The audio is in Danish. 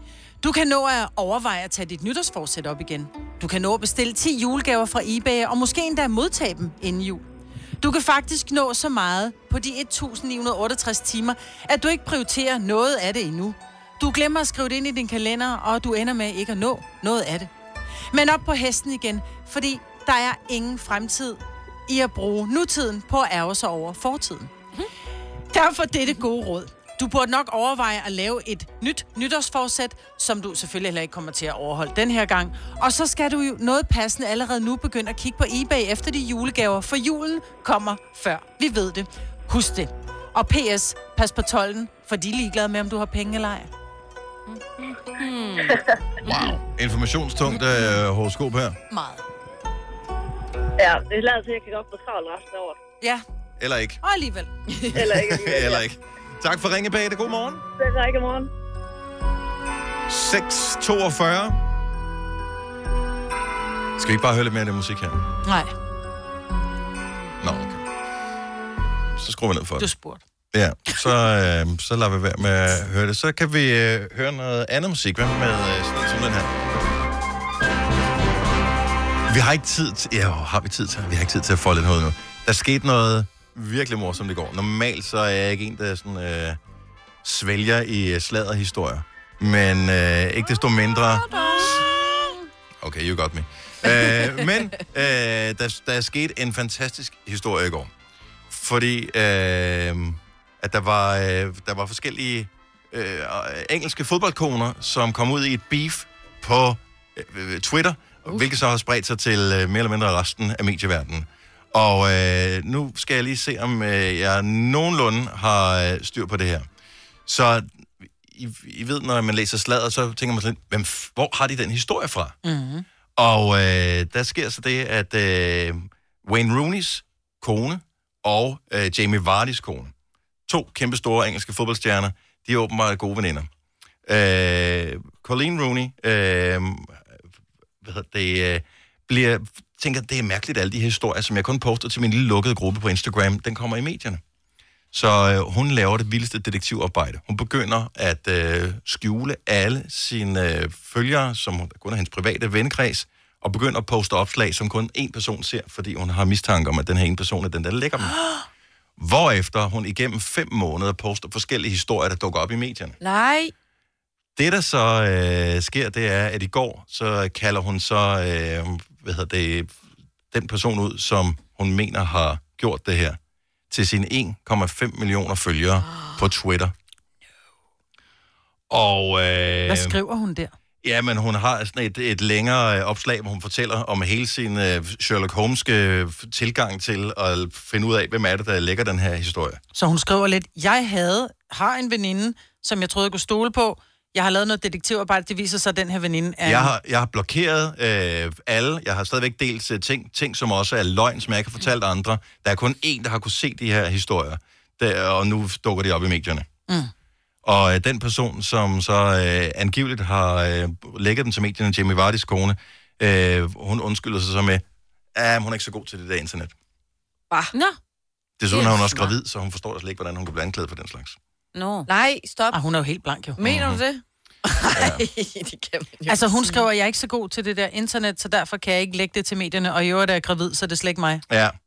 Du kan nå at overveje at tage dit nytårsforsæt op igen. Du kan nå at bestille 10 julegaver fra eBay, og måske endda modtage dem inden jul. Du kan faktisk nå så meget på de 1968 timer, at du ikke prioriterer noget af det endnu. Du glemmer at skrive det ind i din kalender, og du ender med ikke at nå noget af det. Men op på hesten igen, fordi der er ingen fremtid i at bruge nutiden på at ærge sig over fortiden. Derfor dette gode råd. Du burde nok overveje at lave et nyt nytårsforsæt, som du selvfølgelig heller ikke kommer til at overholde den her gang. Og så skal du jo noget passende allerede nu begynde at kigge på eBay efter de julegaver, for julen kommer før. Vi ved det. Husk det. Og PS, pas på tolden, for de er ligeglade med, om du har penge eller ej. Informationstungt øh, horoskop her. Meget. Ja, det lader til, at jeg kan godt få travlt resten af året. Ja, Eller ikke. og alligevel. Eller ikke. Eller ikke. Tak for ringe, Beate. God morgen. Selv tak i morgen. 6.42. Skal vi ikke bare høre lidt mere af det musik her? Nej, Nå, okay. Så skruer vi ned for du det. spurgte. Ja, så, øh, så lader vi være med at høre det. Så kan vi øh, høre noget andet musik. Hvad med øh, sådan, sådan den her? Vi har ikke tid til... Ja, har vi tid til? Vi har ikke tid til at folde den hoved nu. Der skete noget virkelig morsomt i går. Normalt så er jeg ikke en, der sådan, øh, svælger i øh, sladderhistorier. Men øh, ikke desto mindre... Okay, you got me. øh, men øh, der, der er sket en fantastisk historie i går. Fordi øh, at der, var, øh, der var forskellige øh, engelske fodboldkoner, som kom ud i et beef på øh, øh, Twitter, uh. hvilket så har spredt sig til øh, mere eller mindre resten af medieverdenen. Og øh, nu skal jeg lige se, om øh, jeg nogenlunde har øh, styr på det her. Så I, I ved, når man læser sladder, så tænker man sådan, lidt, hvem, f- hvor har de den historie fra? Mm-hmm. Og øh, der sker så det, at øh, Wayne Rooneys kone og øh, Jamie Vardys kone, to kæmpe store engelske fodboldstjerner, de er åbenbart gode veninder. Øh, Colleen Rooney øh, hvad hedder det, øh, bliver, tænker, det er mærkeligt, alle de her historier, som jeg kun poster til min lille lukkede gruppe på Instagram, den kommer i medierne. Så øh, hun laver det vildeste detektivarbejde. Hun begynder at øh, skjule alle sine øh, følgere, som hun- kun er hendes private vennekreds, og begynder at poste opslag, som kun én person ser, fordi hun har mistanke om, at den her ene person er den, der lægger dem. Hvorefter hun igennem fem måneder poster forskellige historier, der dukker op i medierne. Nej. Det, der så øh, sker, det er, at i går, så kalder hun så, øh, hvad hedder det, den person ud, som hun mener har gjort det her, til sine 1,5 millioner følgere på Twitter. Og, øh, Hvad skriver hun der? Ja, men hun har sådan et, et længere øh, opslag, hvor hun fortæller om hele sin øh, Sherlock Holmeske øh, tilgang til at finde ud af, hvem er det, der lægger den her historie. Så hun skriver lidt, jeg havde, har en veninde, som jeg troede, jeg kunne stole på. Jeg har lavet noget detektivarbejde, det viser sig, at den her veninde er... Jeg har, jeg har blokeret øh, alle. Jeg har stadigvæk delt øh, ting, ting, som også er løgn, som jeg ikke har fortalt andre. Der er kun én, der har kunne se de her historier, der, og nu dukker de op i medierne. Mm. Og øh, den person, som så øh, angiveligt har øh, lægget dem til medierne, Jamie Vardis kone, øh, hun undskylder sig så med, at hun er ikke så god til det der internet. Nå. Desuden er hun også Smart. gravid, så hun forstår slet ikke, hvordan hun kan blive anklaget for den slags. Nå. Nej, stop. Ah, hun er jo helt blank, jo. Mener du det? Nej, det kan man jo Altså, ikke hun sige. skriver, at jeg er ikke så god til det der internet, så derfor kan jeg ikke lægge det til medierne, og i øvrigt er jeg gravid, så det er slet ikke mig. Ja,